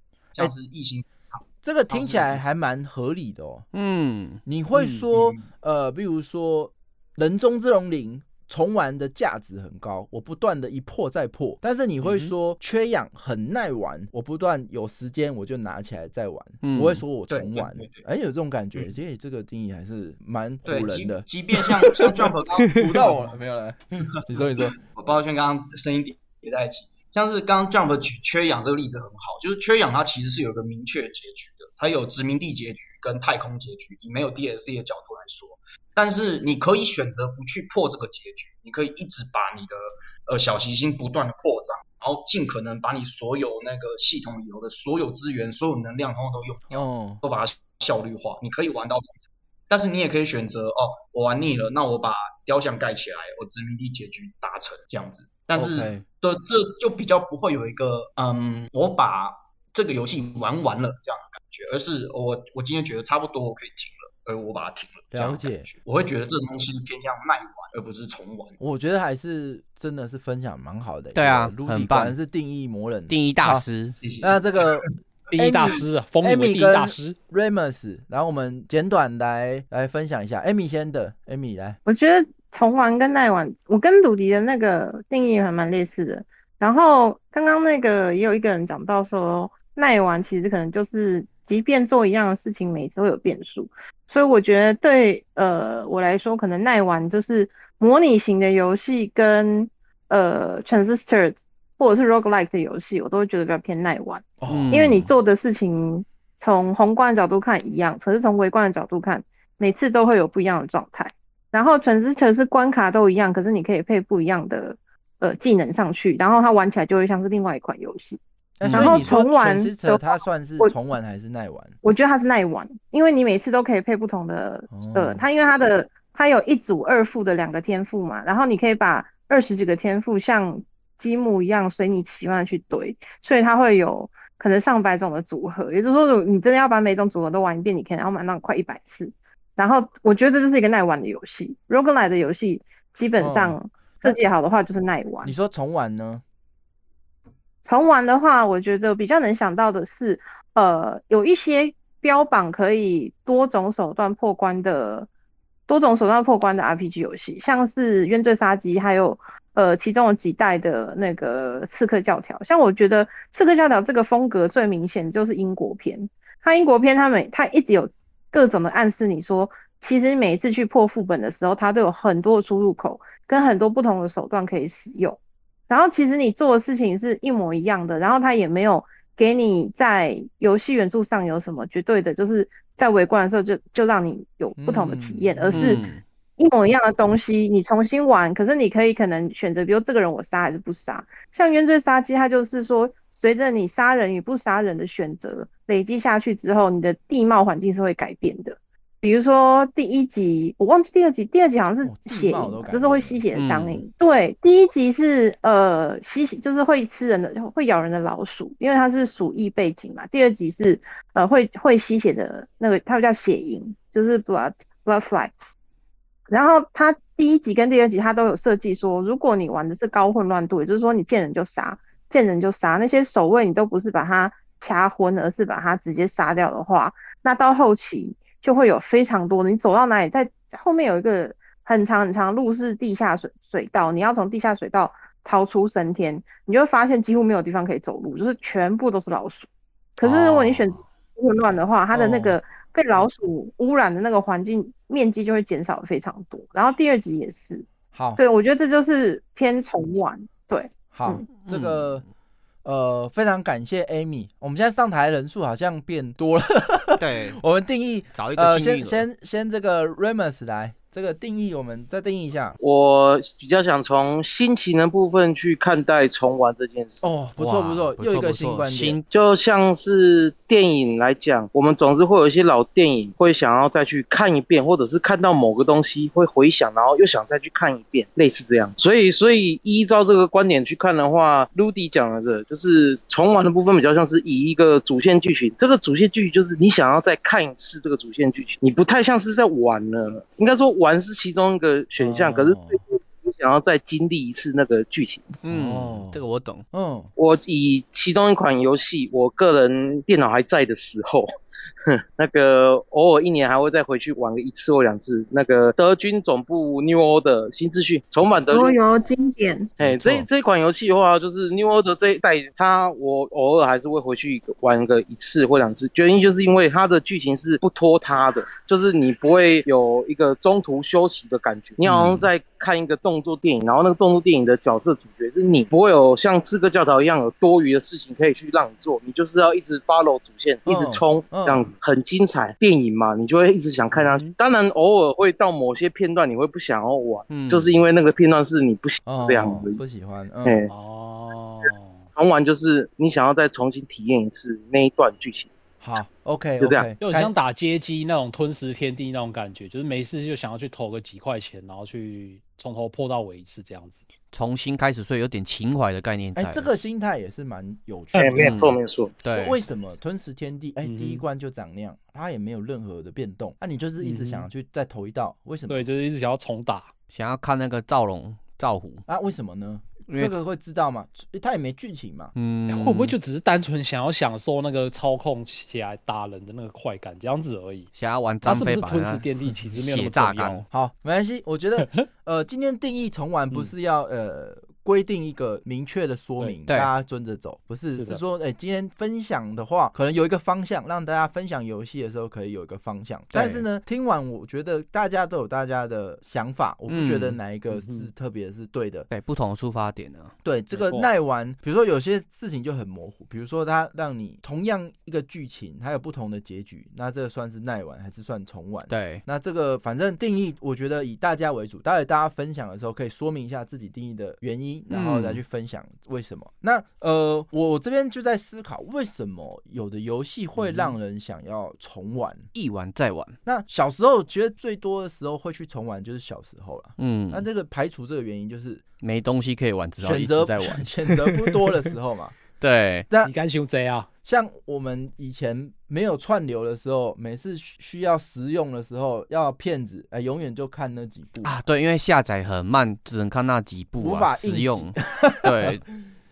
像是异形哎这个听起来还蛮合理的哦。嗯，你会说嗯，呃，比如说《人中之龙零》重玩的价值很高，我不断的一破再破，但是你嗯会说缺氧很耐玩，我不断有时间我就拿起来再玩，嗯不会说我重玩对对对。对哎，有这种感觉，嗯所以这个定义还是蛮对唬，即人的。即便 像像 Jump 刚刚唬到我了，没有了。嗯 你说，你说，我包括像刚刚声音叠在一起，像是刚刚 Jump 举缺氧这个例子很好，就是缺氧它其实是有一个明确结局的，它有殖民地结局跟太空结局，以没有 DLC 的角度来说，但是你可以选择不去破这个结局，你可以一直把你的呃小行星不断的扩张，然后尽可能把你所有那个系统里头的所有资源、所有能量，通通都用掉。哦，都把它效率化，你可以玩到这样子，但是你也可以选择哦，我玩腻了，那我把雕像盖起来，我殖民地结局达成这样子。但是 OK 的这就比较不会有一个嗯，我把这个游戏玩完了这样的感觉，而是我我今天觉得差不多，我可以停了，而我把它停了。这样的感了解觉，我会觉得这东西是偏向慢玩，而不是重玩。我觉得还是真的是分享蛮好的。对啊卢迪很果棒然是定义魔人，定义大师，谢谢。那这个 第一大师啊，风靡为 Amy 第一大跟师， Ramos，然后我们简短来来分享一下。Amy 先的，Amy 来，我觉得重玩跟耐玩，我跟鲁迪的那个定义还蛮类似的。然后刚刚那个也有一个人讲到说，耐玩其实可能就是，即便做一样的事情，每次会有变数。所以我觉得对呃我来说，可能耐玩就是模拟型的游戏跟呃 transistor 或者是 roguelike 的游戏，我都会觉得比较偏耐玩。哦嗯因为你做的事情从宏观的角度看一样，可是从微观的角度看，每次都会有不一样的状态。然后全职城是关卡都一样，可是你可以配不一样的呃技能上去，然后它玩起来就会像是另外一款游戏。那嗯哎所然以后你说重玩 t 的话它算是我重玩还是耐玩？我觉得它是耐玩，因为你每次都可以配不同的哦呃，它因为它的它有一组二副的两个天赋嘛，然后你可以把二十几个天赋像积木一样随你喜欢的去堆，所以它会有可能上百种的组合，也就是说，如果你真的要把每种组合都玩一遍，你可能要玩到快一百次。然后我觉得这就是一个耐玩的游戏，roguelike 的游戏基本上设计好的话就是耐玩你。说重玩呢？重玩的话，我觉得比较能想到的是，呃，有一些标榜可以多种手段破关的、多种手段破关的 RPG 游戏，像是《冤罪杀机》，还有呃其中有几代的那个《刺客教条》。像我觉得《刺客教条》这个风格最明显就是英国片，它英国片它每它一直有各种的暗示你说，其实每一次去破副本的时候，它都有很多的出入口跟很多不同的手段可以使用。然后其实你做的事情是一模一样的，然后他也没有给你在游戏元素上有什么绝对的，就是在围观的时候就就让你有不同的体验，嗯而是嗯一模一样的东西，你重新玩，可是你可以可能选择，比如这个人我杀还是不杀。像冤罪杀机，它就是说，随着你杀人与不杀人的选择累积下去之后，你的地貌环境是会改变的。比如说第一集，我忘记第二集，第二集好像是哦地血貌影都吧，改就是会变吸血的嗯僵硬。对，第一集是呃吸血，就是会吃人的，会咬人的老鼠，因为它是鼠疫背景嘛。第二集是呃会会吸血的那个，它叫血蝇，就是 blood blood fly。然后它第一集跟第二集它都有设计说，如果你玩的是高混乱度，也就是说你见人就杀，见人就杀，那些守卫你都不是把它掐昏，而是把它直接杀掉的话，那到后期就会有非常多的，你走到哪里，在后面有一个很长很长的路是地下水水道，你要从地下水道逃出升天，你就会发现几乎没有地方可以走路，就是全部都是老鼠。可是如果你选哦混乱的话，它的那哦个被老鼠污染的那个环境面积就会减少非常多。然后第二集也是，哦好，对我觉得这就是偏重玩，对，嗯好，这个嗯呃，非常感谢 Amy，我们现在上台人数好像变多了，对， 我们定义找一呃，个幸运先儿先先这个 Remus 来，这个定义我们再定义一下。我比较想从新奇能部分去看待重玩这件事。哦，不错哇不错，又一个新观点。新就像是电影来讲，我们总是会有一些老电影会想要再去看一遍，或者是看到某个东西会回想，然后又想再去看一遍，类似这样。所以，所以依照这个观点去看的话，Rudy 讲的这就是重玩的部分比较像是以一个主线剧情，这个主线剧情就是你想要再看一次这个主线剧情，你不太像是在玩了，应该说玩是其中一个选项，可是哦最后你想要再经历一次那个剧情。哦嗯，这个我懂。嗯，我以其中一款游戏，我个人电脑还在的时候， 哼，那个偶尔一年还会再回去玩个一次或两次。那个德军总部 New Order 新秩序重返德军游经典，哎，这这款游戏的话，就是 New Order 这一代，它我偶尔还是会回去玩个一次或两次，原因就是因为它的剧情是不拖沓的，就是你不会有一个中途休息的感觉，你好嗯像在看一个动作电影，然后那个动作电影的角色主角就是你，不会有像刺客教条一样有多余的事情可以去让你做，你就是要一直 follow 主线，一直冲，嗯这样子很精彩。电影嘛，你就会一直想看下去。当然，偶尔会到某些片段你会不想要玩，嗯就是因为那个片段是你不喜欢哦，这样而已。不喜欢。哎、嗯，哦，重玩就是你想要再重新体验一次那一段剧情。好，OK，就这样 OK，就很像打街机那种吞食天地那种感觉，就是没事就想要去投个几块钱，然后去从头破到尾一次这样子。 重新开始，所以有点情怀的概念在哎了。，这个心态也是蛮有趣哎、的。没有错，没有错。对，为什么吞食天地？哎，嗯第一关就长那样，它也没有任何的变动，啊那你就是一直嗯想要去再投一道，为什么？对，就是一直想要重打。想要看那个赵龙赵虎，啊，为什么呢？因这为个会知道吗？它也没剧情嘛。嗯哎，会不会就只是单纯想要享受那个操控起来打人的那个快感这样子而已？想要玩他张是不飞是版吞啊食天地其实没有那血么 榨重干要？好，没关系，我觉 得呃，今天定义重玩嗯不是要、呃规定一个明确的说明，对大家遵着走，不是是是的说，哎、今天分享的话，可能有一个方向，让大家分享游戏的时候可以有一个方向。但是呢，听完我觉得大家都有大家的想法，我不觉得嗯哪一个是特别是对的。对不同的出发点呢、对这个错耐玩，比如说有些事情就很模糊，比如说它让你同样一个剧情，它有不同的结局，那这个算是耐玩还是算重玩？对，那这个反正定义，我觉得以大家为主，待会大家分享的时候可以说明一下自己定义的原因，然后再去分享为什么。那呃，我这边就在思考，为什么有的游戏会让人想要重玩？嗯一玩再玩，那小时候觉得最多的时候会去重玩，就是小时候了。嗯，那这个排除这个原因，就是没东西可以玩，只好选一择直在玩。 选择不多的时候嘛。 对，那你敢用这啊？像我们以前没有串流的时候，每次需需要实用的时候，要骗子，哎、永远就看那几部啊，对，因为下载很慢，只能看那几部无啊，法实应用。 对，